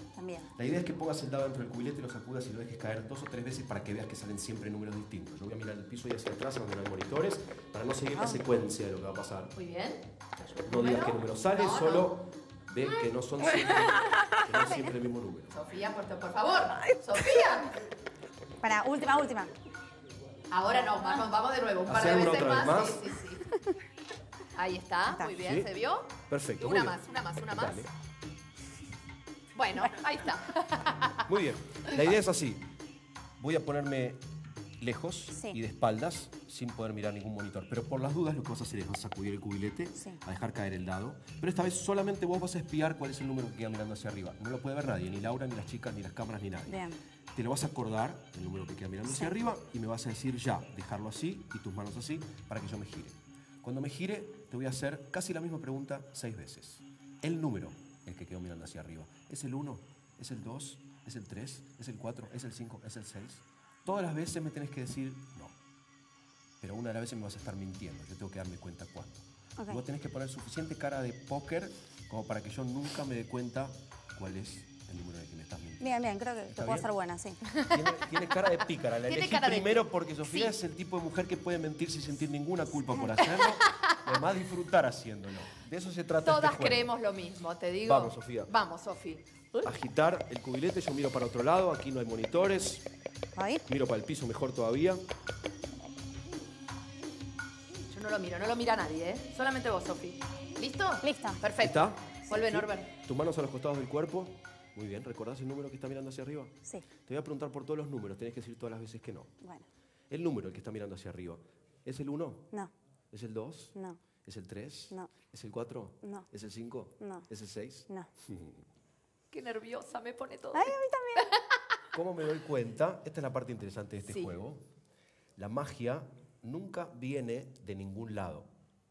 También. La idea es que pongas el dado dentro del cubilete, lo sacudas y lo dejes caer dos o tres veces para que veas que salen siempre números distintos. Yo voy a mirar el piso y hacia atrás, donde no hay monitores, para no seguir la secuencia de lo que va a pasar. Muy bien. No digas qué número sale, No, no. solo ve que no son siempre, que no es siempre el mismo número. Sofía, por, por favor. Sofía. Para, última, última. Ahora no, vamos, vamos de nuevo. Un par de ¿Hacemos veces otra vez más. más? Sí, sí, sí. Ahí está, está. muy bien, ¿Sí? ¿se vio? Perfecto. Una bien. más, una más, una más. Dale. Bueno, ahí está. Muy bien. La idea es así. Voy a ponerme lejos Sí. y de espaldas sin poder mirar ningún monitor. Pero por las dudas lo que vas a hacer es vas a sacudir el cubilete, Sí. a dejar caer el dado. Pero esta vez solamente vos vas a espiar cuál es el número que queda mirando hacia arriba. No lo puede ver nadie, ni Laura, ni las chicas, ni las cámaras, ni nadie. Bien. Te lo vas a acordar, el número que queda mirando hacia arriba, y me vas a decir ya, dejarlo así y tus manos así para que yo me gire. Cuando me gire, te voy a hacer casi la misma pregunta seis veces. El número, el que quedó mirando hacia arriba, ¿es el 1? ¿Es el 2? ¿Es el 3? ¿Es el 4? ¿Es el 5? ¿Es el 6? Todas las veces me tenés que decir no. Pero una de las veces me vas a estar mintiendo. Yo tengo que darme cuenta cuándo. Ok. Y vos tenés que poner suficiente cara de póker como para que yo nunca me dé cuenta cuál es el número de que me estás mintiendo. Bien, bien, creo que, que ¿Está puedo bien? ser buena, sí. Tiene, tiene cara de pícara. La elegí de- primero porque Sofía Sí. es el tipo de mujer que puede mentir sin sentir ninguna culpa por hacerlo. además disfrutar haciéndolo. De eso se trata Todas este creemos lo mismo, te digo. Vamos, Sofía. Vamos, Sofía. Agitar el cubilete, yo miro para otro lado, aquí no hay monitores. ¿Ahí? Miro para el piso mejor todavía. Yo no lo miro, no lo mira nadie, ¿eh? Solamente vos, Sofía. ¿Listo? Lista. Perfecto. ¿Está? Vuelve, Sí. Norbert. Tus manos a los costados del cuerpo. Muy bien, ¿recordás el número que está mirando hacia arriba? Sí. Te voy a preguntar por todos los números, tenés que decir todas las veces que no. Bueno. El número, el que está mirando hacia arriba, ¿es el 1? No, ¿Es el 2? no, ¿Es el 3? No. ¿Es el 4? No. ¿Es el 5? No. ¿Es el 6? no. Qué nerviosa me pone todo. Ay, a mí también. ¿Cómo me doy cuenta? Esta es la parte interesante de este Sí. juego. La magia nunca viene de ningún lado.